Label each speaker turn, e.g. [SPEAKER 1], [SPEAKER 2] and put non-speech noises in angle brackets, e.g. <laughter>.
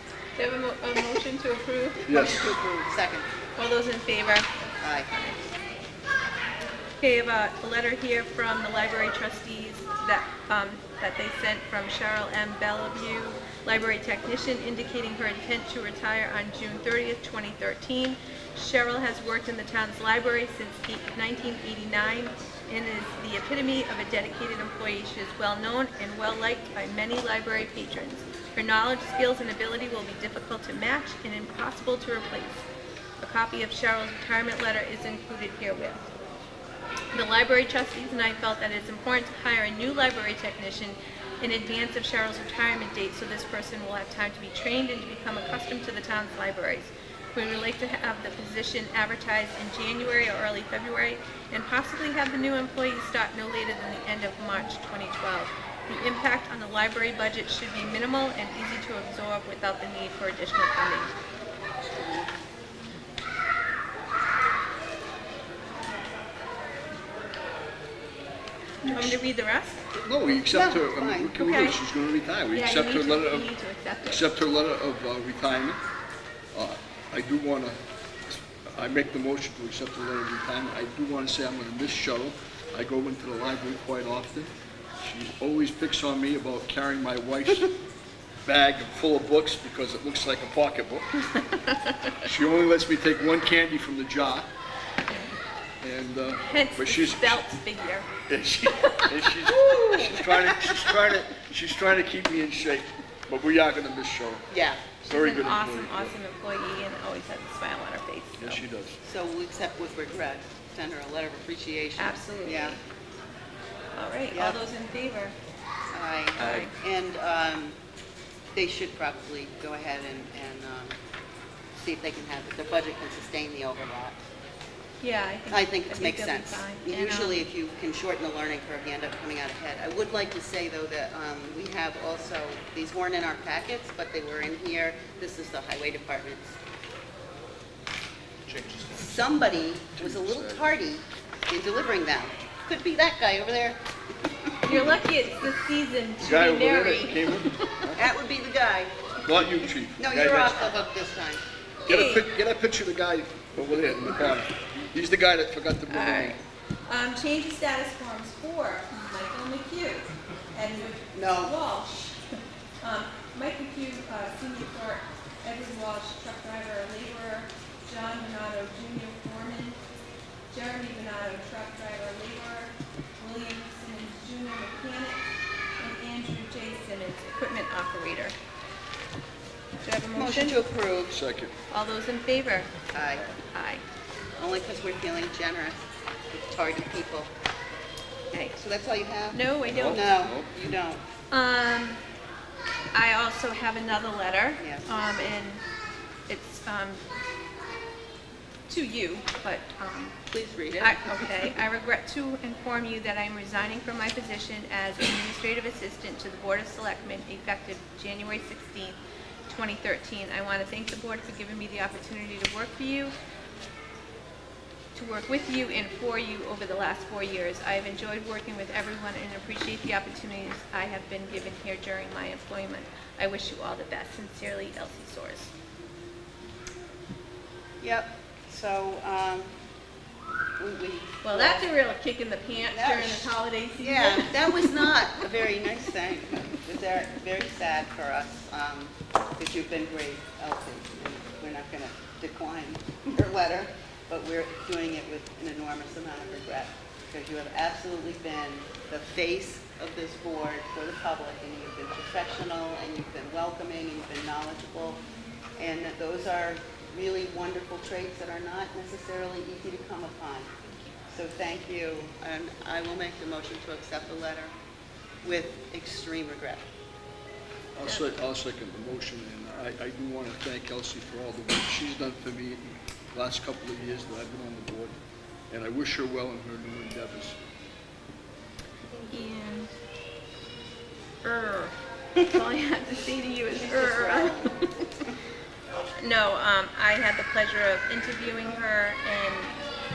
[SPEAKER 1] Do you have a, mo- a motion to approve?
[SPEAKER 2] Yes,
[SPEAKER 3] Second,
[SPEAKER 1] All those in favor?
[SPEAKER 3] aye.
[SPEAKER 1] Okay, I have a, a letter here from the library trustees that, um, that they sent from Cheryl M. Bellevue, library technician, indicating her intent to retire on June 30th, 2013. Cheryl has worked in the town's library since eight- 1989 and is the epitome of a dedicated employee. She is well-known and well-liked by many library patrons. Her knowledge, skills, and ability will be difficult to match and impossible to replace. A copy of Cheryl's retirement letter is included herewith. The library trustees and I felt that it's important to hire a new library technician in advance of Cheryl's retirement date, so this person will have time to be trained and to become accustomed to the town's libraries. We would like to have the position advertised in January or early February, and possibly have the new employee start no later than the end of March 2012. The impact on the library budget should be minimal and easy to absorb without the need for additional funding. Do you want me to read the rest?
[SPEAKER 2] no, we accept
[SPEAKER 3] Yeah,
[SPEAKER 2] her, I mean,
[SPEAKER 3] fine.
[SPEAKER 2] we can move her,
[SPEAKER 1] Okay.
[SPEAKER 2] she's gonna retire, we
[SPEAKER 1] Yeah, you
[SPEAKER 2] accept her
[SPEAKER 1] need to-
[SPEAKER 2] letter
[SPEAKER 1] You
[SPEAKER 2] of,
[SPEAKER 1] need to accept it.
[SPEAKER 2] accept her letter of uh, retirement. Uh, I do wanna, I make the motion to accept her letter of retirement, I do wanna say I'm gonna miss Cheryl. I go into the library quite often, she always picks on me about carrying my
[SPEAKER 1] <laughs>
[SPEAKER 2] wife's bag full of books because it looks like a pocketbook. She only lets me take one candy from the jar. And, uh,
[SPEAKER 1] Hence the
[SPEAKER 2] but she's,
[SPEAKER 1] spelt figure.
[SPEAKER 2] and she, and she's, she's trying to, she's trying to, she's trying to keep me in shape, but we are gonna miss Cheryl.
[SPEAKER 3] Yeah,
[SPEAKER 2] Very
[SPEAKER 1] She's
[SPEAKER 2] good
[SPEAKER 1] an awesome,
[SPEAKER 2] employee.
[SPEAKER 1] awesome employee and always has a smile on her face. so.
[SPEAKER 2] Yes, she does.
[SPEAKER 3] so we accept with regret, send her a letter of appreciation.
[SPEAKER 1] Absolutely.
[SPEAKER 3] Yeah,
[SPEAKER 1] All right,
[SPEAKER 3] Yeah.
[SPEAKER 1] all those in favor?
[SPEAKER 3] aye.
[SPEAKER 1] Aye.
[SPEAKER 3] And um, they should probably go ahead and, and um, see if they can have, if their budget can sustain the overlap.
[SPEAKER 1] Yeah, I think.
[SPEAKER 3] I think it makes
[SPEAKER 1] they'll be
[SPEAKER 3] sense.
[SPEAKER 1] fine. And, um,
[SPEAKER 3] Usually, if you can shorten the learning curve, you end up coming out ahead. I would like to say, though, that um, we have also, these weren't in our packets, but they were in here. This is the highway department's. Somebody was a little tardy in delivering them. Could be that guy over there.
[SPEAKER 1] You're lucky it's the season
[SPEAKER 2] Guy
[SPEAKER 1] to
[SPEAKER 2] over
[SPEAKER 1] be
[SPEAKER 2] there that
[SPEAKER 1] married.
[SPEAKER 2] came in,
[SPEAKER 3] That would be the guy.
[SPEAKER 2] not you, chief.
[SPEAKER 3] No,
[SPEAKER 2] Guy
[SPEAKER 3] you're
[SPEAKER 2] next-
[SPEAKER 3] off the hook this time.
[SPEAKER 2] Get a pic, get a picture of the guy over there in the corner. He's the guy that forgot to bring
[SPEAKER 1] All
[SPEAKER 2] the
[SPEAKER 1] right.
[SPEAKER 2] name.
[SPEAKER 1] Um, change of status forms for Michael McHugh, Edward
[SPEAKER 3] No.
[SPEAKER 1] Walsh. Um, Mike McHugh, uh, senior clerk, Edward Walsh, truck driver, laborer, John Venado, junior foreman, Jeremy Venado, truck driver, laborer, William Simmons, junior mechanic, and Andrew J. Simmons, equipment operator. Do you have a motion?
[SPEAKER 3] Motion to approve.
[SPEAKER 2] Second.
[SPEAKER 1] All those in favor?
[SPEAKER 3] Aye.
[SPEAKER 1] Aye.
[SPEAKER 3] Only because we're feeling generous with tardy people.
[SPEAKER 1] Aye.
[SPEAKER 3] So that's all you have?
[SPEAKER 1] No, I don't.
[SPEAKER 3] No, you don't.
[SPEAKER 1] Um, I also have another letter.
[SPEAKER 3] Yes.
[SPEAKER 1] Um, and it's, um, to you, but, um,
[SPEAKER 3] Please read it.
[SPEAKER 1] I- Okay, I regret to inform you that I am resigning from my position as administrative assistant to the Board of Selectmen effective January 16, 2013. I want to thank the board for giving me the opportunity to work for you, to work with you and for you over the last four years. I have enjoyed working with everyone and appreciate the opportunities I have been given here during my employment. I wish you all the best. Sincerely, Elsie Soares.
[SPEAKER 3] Yep, so, um, we, we.
[SPEAKER 1] Well, that's a real kick in the pants
[SPEAKER 3] That
[SPEAKER 1] during
[SPEAKER 3] was-
[SPEAKER 1] the holiday season. <laughs>
[SPEAKER 3] Yeah, that was not a very nice thing. It was very, very sad for us, um, because you've been great, Elsie, and we're not gonna decline your letter, but we're doing it with an enormous amount of regret, because you have absolutely been the face of this board for the public, and you've been professional, and you've been welcoming, and you've been knowledgeable, and that those are really wonderful traits that are not necessarily easy to come upon. So thank you, and I will make the motion to accept the letter with extreme regret.
[SPEAKER 2] I'll sec, I'll second the motion, and I, I do want to thank Elsie for all the work she's done for me in the last couple of years that I've been on the board, and I wish her well in her new endeavors.
[SPEAKER 1] And er. That's all I have to say to you is er. <laughs> No, um, I had the pleasure of interviewing her and,